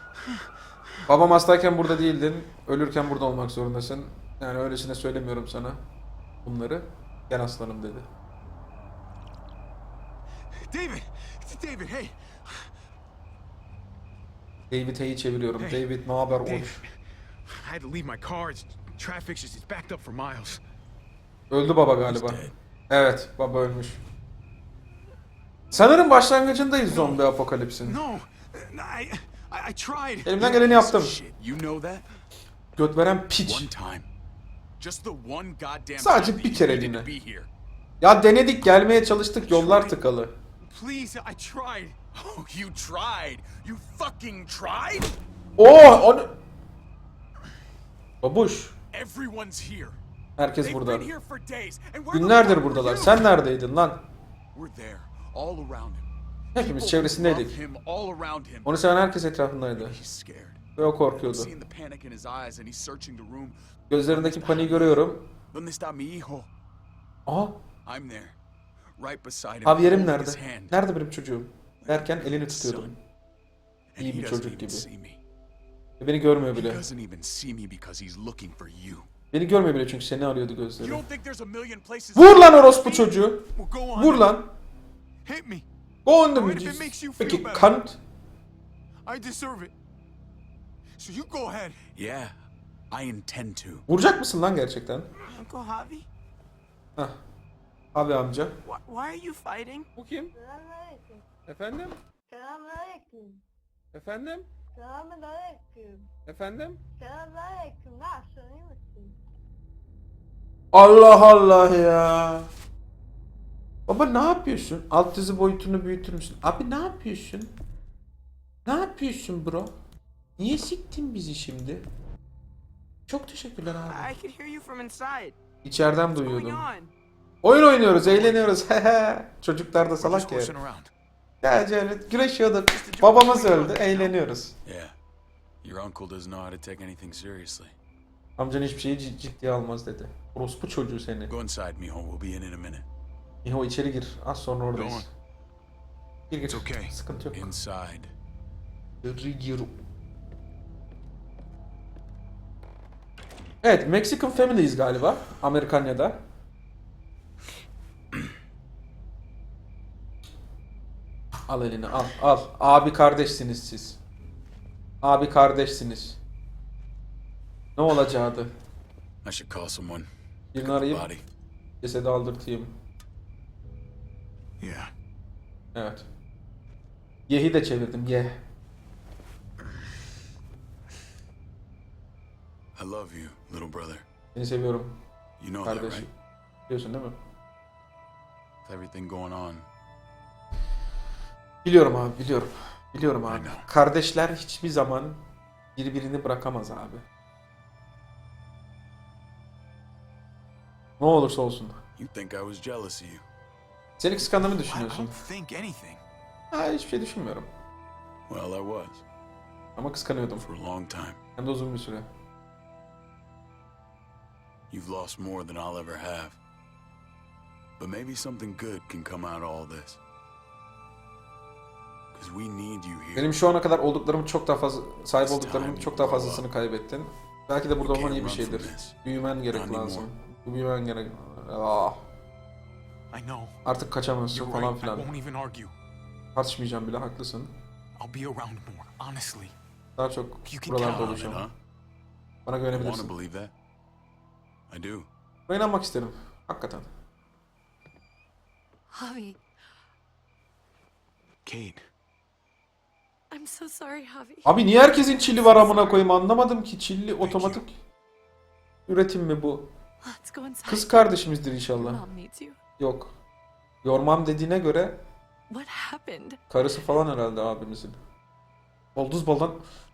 Babam hastayken burada değildin, ölürken burada olmak zorundasın. Yani öylesine söylemiyorum sana bunları. Gel aslanım dedi. David! David, hey. David Hey'i çeviriyorum. Hey. David ne haber David. I had to leave my car. It's, traffic's just it's backed up for miles. Öldü baba galiba. Evet baba ölmüş. Sanırım başlangıcındayız zombi apokalipsin. No, I, I, I tried. Elimden geleni yaptım. Göt veren piç. Sadece bir be here. Ya denedik gelmeye çalıştık yollar tıkalı. Oh, onu... Babuş. Everyone's here. Herkes burada. Günlerdir buradalar. Sen neredeydin lan? We're there, all around him. Hepimiz çevresindeydik. Onu seven herkes etrafındaydı. Ve o korkuyordu. Gözlerindeki paniği görüyorum. Aha abi yerim nerede? Nerede benim çocuğum? Derken elini tutuyordum. İyi bir çocuk gibi. Ve Beni görmüyor bile. Beni görmüyor bile çünkü seni arıyordu gözleri. Vur lan orospu çocuğu. Vur lan. Hit me. Go on the Alright, if it makes you feel better. kant. I deserve it. So you go ahead. Yeah, I intend to. Vuracak mısın lan gerçekten? Uncle Javi, Hah. Abi amca. why, why are you fighting? Bu kim? Selamünaleyküm. Efendim? Selamünaleyküm. Efendim? Selamünaleyküm. Efendim? Selamünaleyküm. Nasılsın? iyi misin? Allah Allah ya. Baba ne yapıyorsun? Alt dizi boyutunu büyütür müsün? Abi ne yapıyorsun? Ne yapıyorsun bro? Niye siktin bizi şimdi? Çok teşekkürler abi. İçeriden duyuyordum. Oyun oynuyoruz, eğleniyoruz. Çocuklar da salak ya. Ya Cevdet güreşiyorduk. Babamız öldü, eğleniyoruz. Amcan hiçbir şeyi cid- ciddiye almaz dedi. Orospu çocuğu seni. Go inside, mijo. We'll be in in a minute. İho içeri gir. Az sonra oradayız. Gir gir. Okay. Sıkıntı yok. Inside. Gir gir. Evet, Mexican Family'yiz galiba. Amerikanya'da. Al elini al al. Abi kardeşsiniz siz. Abi kardeşsiniz. Ne olacaktı? I should call someone. Birini arayıp cesedi aldırtayım. Yeah. Evet. Yehi de çevirdim. Ye. I love you, little brother. Seni seviyorum You know that, right? Biliyorsun değil mi? With everything going on. Biliyorum abi biliyorum. Biliyorum abi. Kardeşler hiçbir zaman birbirini bırakamaz abi. Ne olursa olsun. You think I was jealous of you. Seni kıskandığımı düşünüyorsun. Ha hiçbir şey düşünmüyorum. Well, I was. Ama kıskanıyordum. For a long time. Hem de uzun bir süre. You've lost more than I'll ever have. But maybe something good can come out of all this. Because we need you here. Benim şu ana kadar olduklarımın çok daha fazla sahip olduklarımın çok daha fazlasını kaybettin. Belki de burada olman iyi bir şeydir. Büyümen gerek lazım. Büyümen gerek. Ah, I know. artık kaçamazsın falan right. I filan. won't even argue. Tartışmayacağım bile haklısın. I'll be around more, honestly. Daha çok You can buralarda olacağım. Bana I want to güvenebilirsin. believe that. I do. Buna inanmak isterim. Hakikaten. Javi, Kate, I'm so sorry, Javi. Abi niye herkesin çilli var amına koyayım anlamadım ki. Çilli otomatik üretim mi bu? Let's go inside. Kız kardeşimizdir inşallah. Yok. Yormam dediğine göre What happened? karısı falan herhalde abimizin. Bolduz baldan.